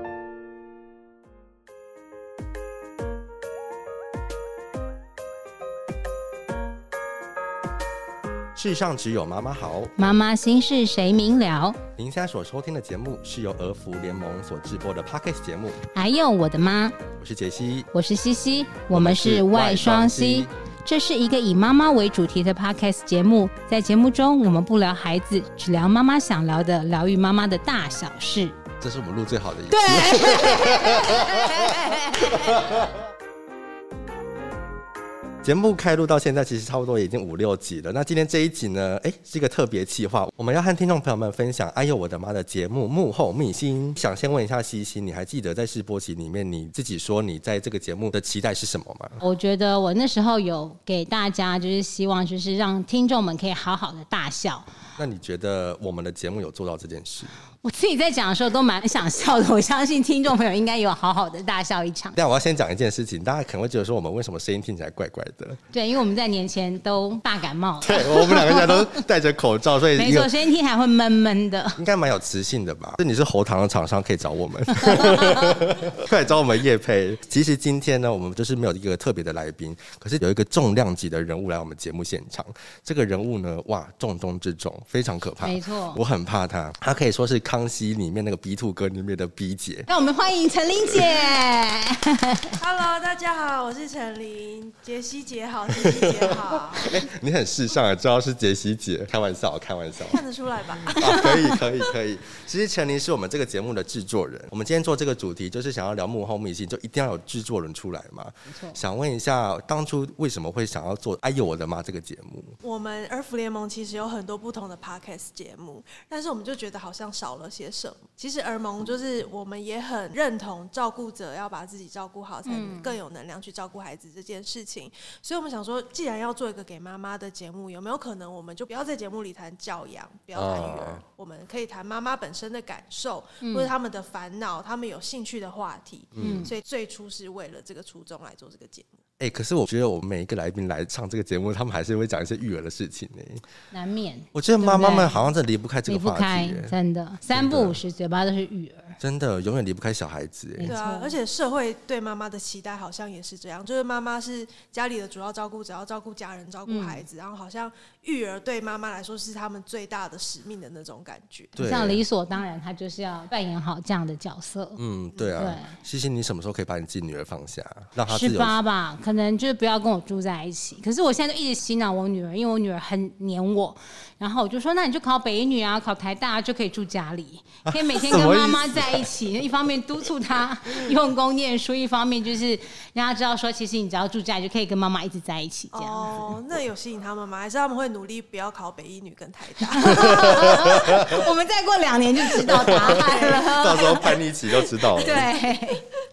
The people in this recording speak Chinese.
世上只有妈妈好。妈妈心事谁明了？您现在所收听的节目是由儿福联盟所制播的 Podcast 节目，还有我的妈，我是杰西。我是西西，我们是外双西。这是一个以妈妈为主题的 podcast 节目，在节目中我们不聊孩子，只聊妈妈想聊的，疗愈妈妈的大小事。这是我们录最好的一对次。， 节目开录到现在，其实差不多已经五六集了。那今天这一集呢，哎，是一个特别企划，我们要和听众朋友们分享《哎呦我的妈》的节目幕后秘辛。想先问一下西西，你还记得在试播集里面你自己说你在这个节目的期待是什么吗？我觉得我那时候有给大家，就是希望就是让听众们可以好好的大笑。那你觉得我们的节目有做到这件事？我自己在讲的时候都蛮想笑的，我相信听众朋友应该有好好的大笑一场。但我要先讲一件事情，大家可能会觉得说我们为什么声音听起来怪怪的？对，因为我们在年前都大感冒 了，对，我们两个现在都戴着口罩，所以没一个错，声音听起来会闷闷的。应该蛮有磁性的吧？就你是喉糖的厂商，可以找我们， 快来找我们叶配。其实今天呢，我们就是没有一个特别的来宾，可是有一个重量级的人物来我们节目现场。这个人物呢，哇，重中之重，非常可怕。没错我很怕他，他可以说是《康熙》里面那个 B two 哥里面的 B 姐。让我们欢迎陈琳姐。 Hello，大家好，我是陈琳，杰西姐好，杰西姐好，哎、你很时尚啊，知道是杰西姐，开玩笑，开玩笑。看得出来吧？ 啊，可以可以可以。其实陈琳是我们这个节目的制作人，我们今天做这个主题就是想要聊幕后秘辛，就一定要有制作人出来嘛。想问一下，当初为什么会想要做《哎呦我的妈》这个节目？我们儿福联盟其实有很多不同的 podcast 节目，但是我们就觉得好像少了些什么。其实儿盟就是我们也很认同照顾者要把自己照顾好，才能更有能量去照顾孩子这件事情。所以我们想说，既然要做一个给妈妈的节目，有没有可能我们就不要在节目里谈教养，不要谈育儿啊，我们可以谈妈妈本身的感受，或者他们的烦恼，他们有兴趣的话题。嗯，所以最初是为了这个初衷来做这个节目。哎、可是我觉得我们每一个来宾来上这个节目，他们还是会讲一些育儿的事情呢、难免我觉得妈妈们好像真的离不开这离个不话题、开欸，，真的三不五时嘴巴都是育儿。真的永远离不开小孩子、欸。对没啊错，而且社会对妈妈的期待好像也是这样，就是妈妈是家里的主要照顾者，要照顾家人、照顾孩子，然后好像育儿对妈妈来说是他们最大的使命的那种感觉。对，像理所当然，他就是要扮演好这样的角色，嗯，对啊对。西西，你什么时候可以把你自己女儿放下，让她自十由？八吧，可能就是不要跟我住在一起。可是我现在就一直洗脑我女儿，因为我女儿很黏我，然后我就说，那你就考北一女啊，考台大啊就可以住家里，可以每天跟 什么意思妈妈在一起。一方面督 促她用功念书，一方面就是让她知道说，其实你只要住家里就可以跟妈妈一直在一起这样。哦，那有吸引他们吗？还是他们会努力不要考北一女跟台 大？ 我们再过两年就知道答案了。 到时候叛逆期就知道了。对，哎、